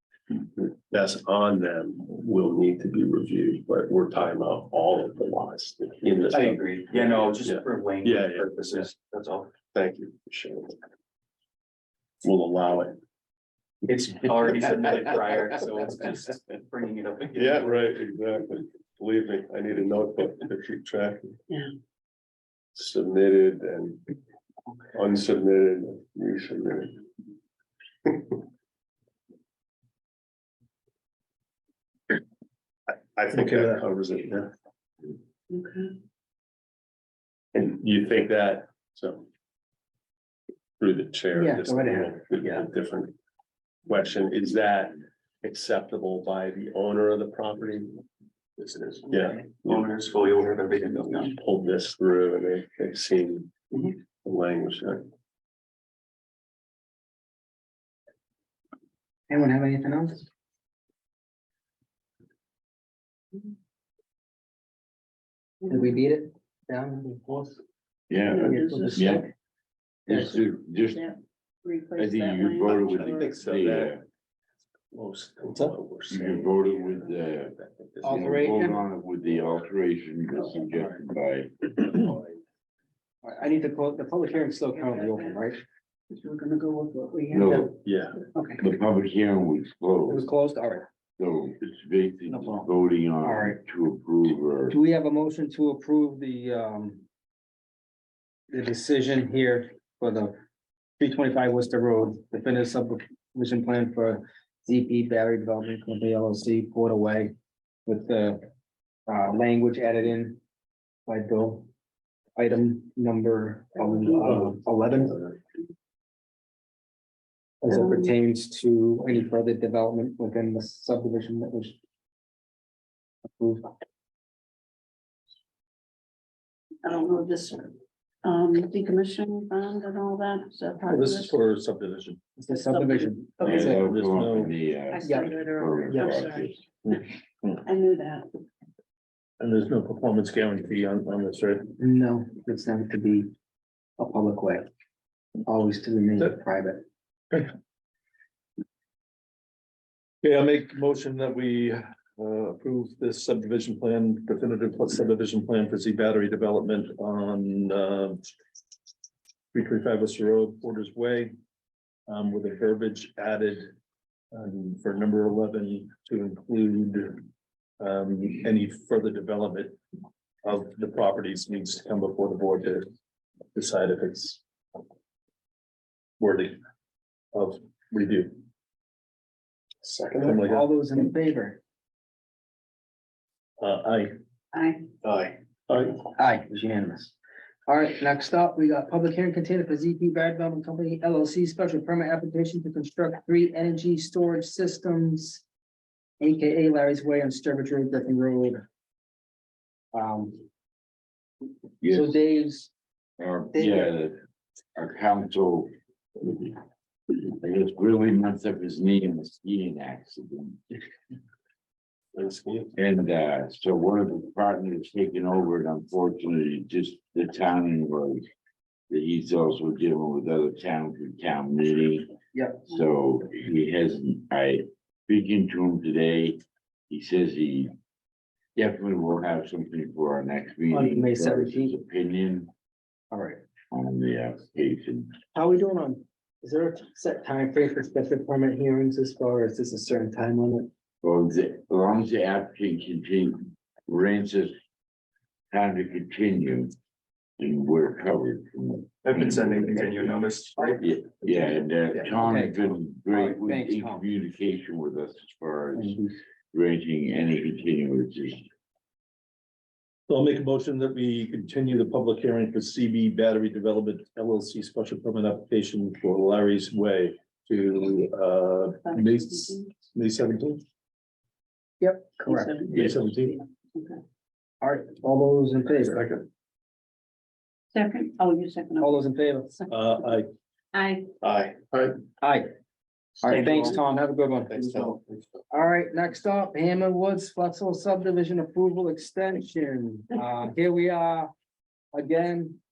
That's on them will need to be reviewed, but we're talking about all of the laws in this. I agree. Yeah, no, just Yeah. for Wayne Yeah, yeah. purposes, that's all. Thank you. appreciate it. We'll allow it. It's already submitted prior, so it's just bringing it up. again. right, exactly. Believe me, I need a notebook to keep track. Yeah. Submitted and unsubmitted, resubmitted. I think that covers it, yeah. Okay. And you think that, so. Through the chair. Yeah, just, go right ahead. you know, Yeah. a Different question, is that acceptable by the owner of the property? This is- Yeah. Owners fully aware of everything going on. Pulled this through and they, they've seen the Mm-hmm. Mhm. language. there. Anyone have anything else? Did we beat it down? Yeah, yeah. Just, to- just, Yeah. I think Replace that you voted with I think the, so, the, uh, Most. of What's that? what we're You saying voted here. with the- This is- you Alteration? voted on it with the alteration as suggested by, I need to close, the public hearing's still currently open, right? We're gonna go with what we have. no, Yeah, Okay, it the public hearing was was closed, closed, all right. so it's basically No problem. voting All on right. to approve or. Do we have a motion to approve the, um, the decision here for the three twenty-five Worcester Road, definitive subdivision plan for ZP Battery Development Company LLC, Port Away, with the, uh, language added in by Bill. Item number um, eleven as it pertains to any further development within the subdivision that was approved. I don't know this, um, decommission bond and all that, is that part of This is this? for subdivision. It's the subdivision. Yeah, Okay. that was there's on no- the, uh, I started it earlier, Yeah. I'm sorry. I knew that. And there's no performance guarantee on, on this, right? No, it's not to be a public way. Always to remain private. Okay, I make motion that we uh, approve this subdivision plan, definitive subdivision plan for Z battery development on uh, three three five Worcester Road, Porter's Way, um, with a verbiage added um, for number eleven to include um, any further development of the properties needs to come before the board to decide if it's worthy of review. second, Something like that. All those in favor? Uh, I, I, aye, aye, Aye, it's unanimous. All right, next up, we got public hearing container for ZP Bad Development Company LLC special permit application to construct three energy storage systems. AKA Larry's Way on Sturbridge Road, Griffin Road. Um, yes, so Dave's, uh, They- yeah, the- our council. I guess really messed up his knee in a skiing accident. Thanks, Ian. And uh, so one of the partners taking over and unfortunately, just the town was. He's also dealing with other towns and town meeting. Yep. So he hasn't, I speaking to him today, he says he. Definitely will have something for our next meeting. May as far as his 17th. Opinion all right, on the application. how are we doing on, is there a set time frame for special permit hearings as far as this a certain time limit? Well, the, as long as the applicant continue, rents us. Time to continue. And we're covered from I've been sending continued notice, right? Yeah, yeah, and Yeah, uh, Tom okay. has been great All right, with thanks, in Tom. Mm. communication with us as far as granting any continuances. So I'll make a motion that we continue the public hearing for CB Battery Development LLC special permit application for Larry's Way to uh, May, May seventeenth, Correct. May seventeenth. All right, all those in favor, Second, oh, you second. all those in favor? Uh, I, I, aye, aye. Aye. All right, Thank thanks, you. Tom. Have a good one. Thanks, Tom. All right, next up, Hammond Woods Flexible Subdivision Approval Extension. Uh, here we are again.